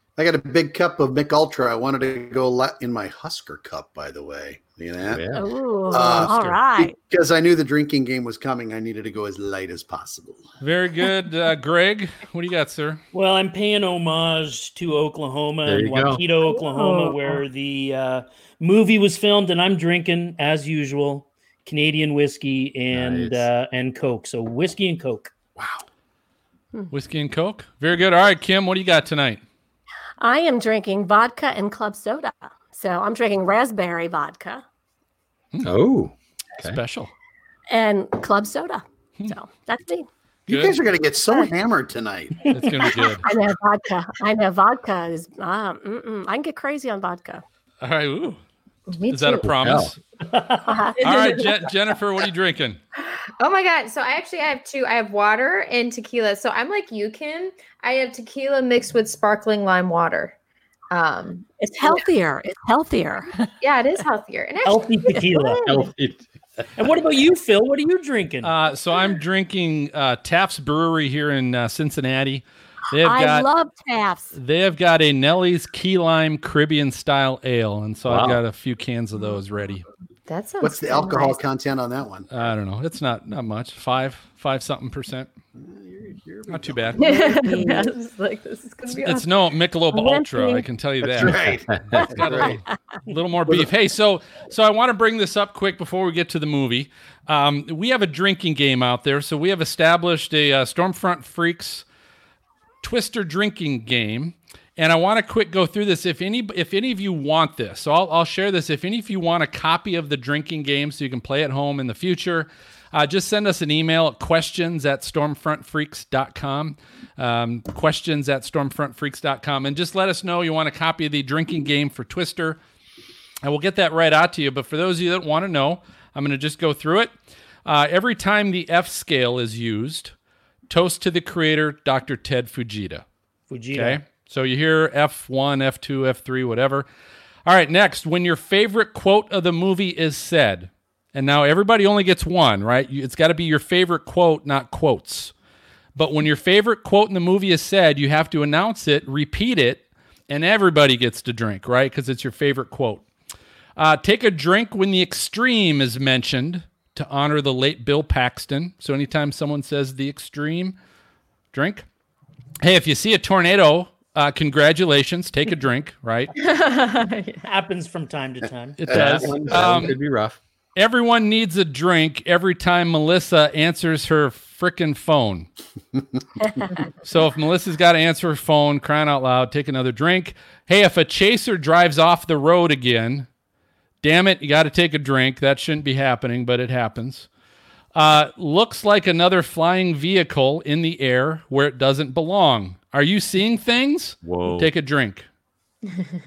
I got a big cup of Mick Ultra. I wanted to go la- in my Husker cup, by the way. You know that? Yeah. Ooh, Uh, all right. Because I knew the drinking game was coming. I needed to go as light as possible. Very good, uh, Greg. What do you got, sir? Well, I'm paying homage to Oklahoma There and you go. Waikito, Oklahoma, Oh. where the uh, movie was filmed, and I'm drinking as usual Canadian whiskey and Nice. uh, and Coke. So whiskey and Coke. Whiskey and Coke. Very good. All right, Kim. What do you got tonight? I am drinking vodka and club soda. So I'm drinking raspberry vodka Oh, Okay. Special. and club soda. So that's me. You Good. guys are going to get so hammered tonight. It's gonna be good. I know vodka. I know vodka is. Uh, mm-mm. I can get crazy on vodka. All right. Ooh. Me Is that a too. promise? Uh-huh. All right, Je- Jennifer. What are you drinking? Oh my god! So I actually have two. I have water and tequila. So I'm like you, Kim. I have tequila mixed with sparkling lime water. Um, It's healthier. It's healthier. yeah, it is healthier. And actually, Healthy tequila. Health- it- and what about you, Phil? What are you drinking? Uh, so I'm drinking uh, Taft's Brewery here in uh, Cincinnati. They have I got love Taft's. they have got a Nelly's Key Lime Caribbean Style Ale, and so I've Wow. got a few cans of those ready. that sounds. What's the so alcohol nice. content on that one? I don't know. It's not not much. Five five something percent. Not too bad. Yeah, I was like this is gonna be. It's no Michelob uh, One Ultra. thing- I can tell you that. That's right. That's Got a right. little, little more beef. Hey, so so I want to bring this up quick before we get to the movie. Um, we have a drinking game out there, so we have established a uh, Stormfront Freaks Twister drinking game, and I want to quick go through this. If any if any of you want this, so I'll, I'll share this. If any of you want a copy of the drinking game, so you can play at home in the future. Uh, just send us an email at questions at stormfrontfreaks.com. Um, questions at stormfrontfreaks.com. And just let us know you want a copy of the drinking game for Twister. I will get that right out to you. But for those of you that want to know, I'm going to just go through it. Uh, every time the F scale is used, toast to the creator, Dr. Ted Fujita. Fujita. Okay. So you hear F1, F2, F3, whatever. All right. Next, when your favorite quote of the movie is said, and now everybody only gets one, right? You- It's got to be your favorite quote, not quotes. But when your favorite quote in the movie is said, you have to announce it, repeat it, and everybody gets to drink, right? Because it's your favorite quote. Uh, take a drink when the extreme is mentioned to honor the late Bill Paxton. So anytime someone says the extreme, drink. Hey, if you see a tornado, uh, congratulations. Take a drink, right? Happens from time to time. It That does. one, that one Um, could be rough. everyone needs a drink every time Melissa answers her frickin' phone. so if Melissa's got to answer her phone, crying out loud, take another drink. Hey, if a chaser drives off the road again, damn it, you got to take a drink. That shouldn't be happening, but it happens. Uh, looks like another flying vehicle in the air where it doesn't belong. Are you seeing things? Whoa. Take a drink. All